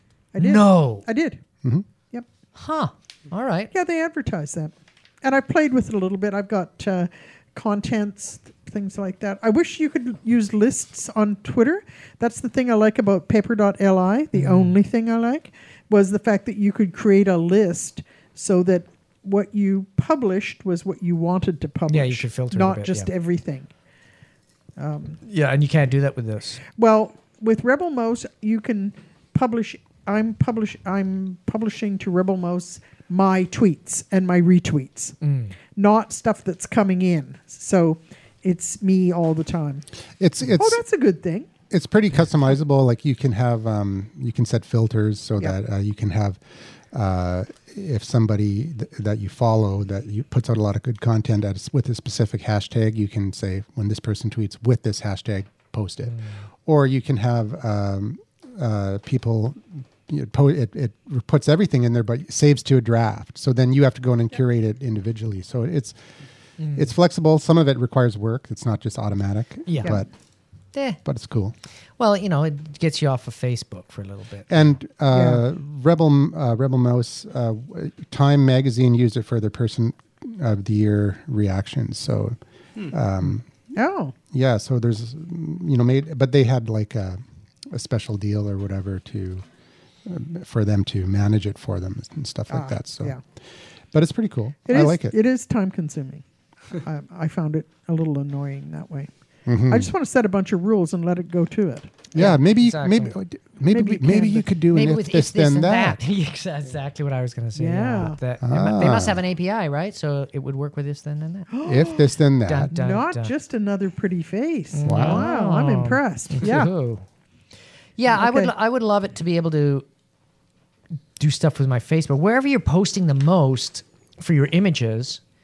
I did. No. I did. Yep. Huh. All right. Yeah, they advertise that. And I played with it a little bit. I've got uh, contents, things like that. I wish you could use lists on Twitter. That's the thing I like about paper.li. The only thing I like was the fact that you could create a list so that what you published was what you wanted to publish. could filter it a Not bit, just yeah. everything. Um, Yeah, and you can't do that with this. Well, with Rebel Mouse, you can publish. I'm publish. I'm publishing to Rebel Mouse my tweets and my retweets, not stuff that's coming in. So it's me all the time. It's it's oh, that's a good thing. it's pretty customizable. Like you can have, um, you can set filters so Yeah. that uh, you can have, uh, if somebody th- that you follow that you puts out a lot of good content at a s with a specific hashtag, you can say when this person tweets with this hashtag, post it, Mm. or you can have um, uh, people. It, po- it, it puts everything in there, but saves to a draft. So then you have to go in and curate it individually. So it's Mm. it's flexible. Some of it requires work. It's not just automatic. Yeah. but Eh. but it's cool. Well, you know, it gets you off of Facebook for a little bit. And uh, Rebel uh, Rebel Mouse uh, w- Time magazine used it for their Person of the Year reactions. So Hmm. um, Oh, yeah, so there's mm, you know made, but they had like a, a special deal or whatever to uh, for them to manage it for them and stuff like Ah, that. So yeah. but it's pretty cool. It I is- like it. It is time consuming. I, I found it a little annoying that way. I just want to set a bunch of rules and let it go to it. Mm-hmm. yeah, maybe exactly. maybe maybe Maybe maybe, you we, maybe can, you but- could do Maybe an with if this then that. Yeah, That's exactly what I was going to say. Yeah. Yeah. but that- they mu- They Ah. must have an API, right? So it would work with this then and that. if this then that. Dun, dun, Not dun. Mm. just another pretty face. Wow. wow I'm impressed. Yeah. Ooh. Yeah, I would Okay. I would love it to be able to do stuff with my Facebook. Wherever you're posting the most for your images,